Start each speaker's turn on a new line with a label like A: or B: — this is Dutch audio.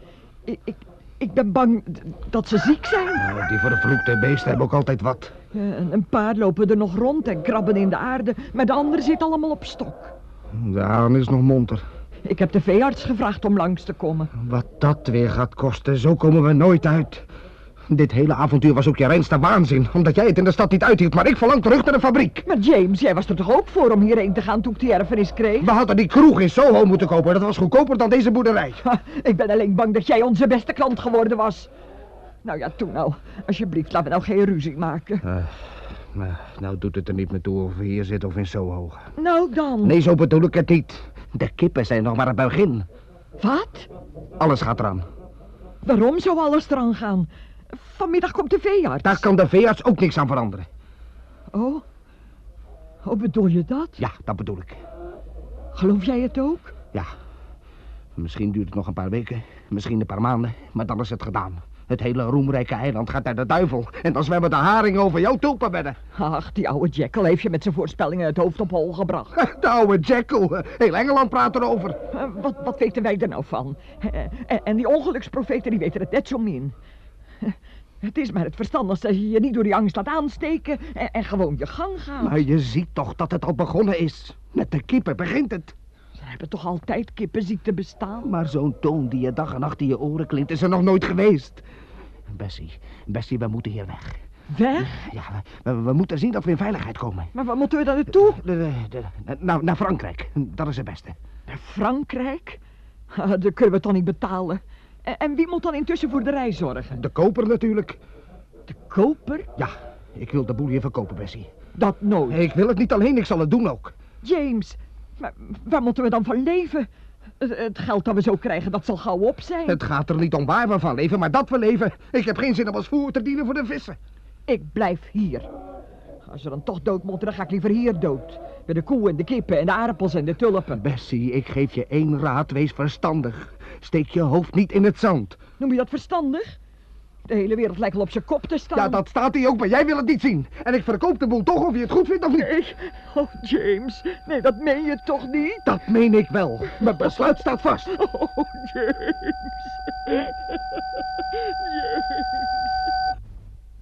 A: Ik, ik, ik ben bang d- dat ze ziek zijn.
B: Nou, die vervloekte beesten hebben ook altijd wat.
A: Eh, Een, een paar lopen er nog rond en krabben in de aarde, maar de anderen zitten allemaal op stok.
B: De haan is nog monter.
A: Ik heb de veearts gevraagd om langs te komen.
B: Wat dat weer gaat kosten, zo komen we nooit uit. Dit hele avontuur was ook je reinste waanzin, omdat jij het in de stad niet uithield, maar ik verlang terug naar de fabriek.
A: Maar James, jij was er toch ook voor om hierheen te gaan toen ik die erfenis kreeg?
B: We hadden die kroeg in Soho moeten kopen, dat was goedkoper dan deze boerderij.
A: Ik ben alleen bang dat jij onze beste klant geworden was. Nou ja, toen nou. Alsjeblieft, laten we nou geen ruzie maken.
B: Eh, nou, nou doet het er niet meer toe of we hier zitten of in Soho.
A: Nou dan.
B: Nee, zo bedoel ik het niet. De kippen zijn nog maar het begin.
A: Wat?
B: Alles gaat eraan.
A: Waarom zou alles eraan gaan? Vanmiddag komt de veearts.
B: Daar kan de veearts ook niks aan veranderen.
A: Oh? Oh, bedoel je dat?
B: Ja, dat bedoel ik.
A: Geloof jij het ook?
B: Ja. Misschien duurt het nog een paar weken, misschien een paar maanden, maar dan is het gedaan. Het hele roemrijke eiland gaat naar de duivel. En dan zwemmen de haringen over jouw tulpenbedden.
A: Ach, die oude Jackal heeft je met zijn voorspellingen het hoofd op hol gebracht. Eh,
B: De oude Jackal. Heel Engeland praat erover.
A: Wat, wat weten wij er nou van? Eh, En, en die ongeluksprofeten die weten het net zo min. Eh, Het is maar het verstandigste als je je niet door die angst laat aansteken en, en gewoon je gang gaat.
B: Maar je ziet toch dat het al begonnen is. Met de kippen begint het.
A: Ze hebben toch altijd kippenziekte bestaan?
B: Maar zo'n toon die je dag en nacht in je oren klinkt is er nog nooit geweest. Bessie, Bessie, we moeten hier weg.
A: Weg?
B: Ja, we, we- we moeten zien dat we in veiligheid komen.
A: Maar waar moeten we dan naartoe?
B: nou, naar, naar Frankrijk, dat is het beste.
A: Naar Frankrijk? Ah, Dat kunnen we toch niet betalen? En, en wie moet dan intussen voor de rij zorgen?
B: De koper natuurlijk.
A: De koper?
B: Ja, ik wil de boel hier verkopen, Bessie.
A: Dat nooit.
B: Ik wil het niet alleen, ik zal het doen ook.
A: James, maar waar moeten we dan van leven? Het, het geld dat we zo krijgen, dat zal gauw op zijn.
B: Het gaat er niet om waar we van leven, maar dat we leven. Ik heb geen zin om als voer te dienen voor de vissen.
A: Ik blijf hier. Als we dan toch dood moeten, dan ga ik liever hier dood. Bij de koe en de kippen en de aardappels en de tulpen.
B: Bessie, ik geef je één raad, wees verstandig. Steek je hoofd niet in het zand.
A: Noem je dat verstandig? De hele wereld lijkt wel op zijn kop te staan.
B: Ja, dat staat hier ook, maar jij wil het niet zien. En ik verkoop de boel toch, of je het goed vindt of niet.
A: Oh, James, nee, dat meen je toch niet?
B: Dat meen ik wel. Mijn besluit staat vast.
A: Oh, James. James.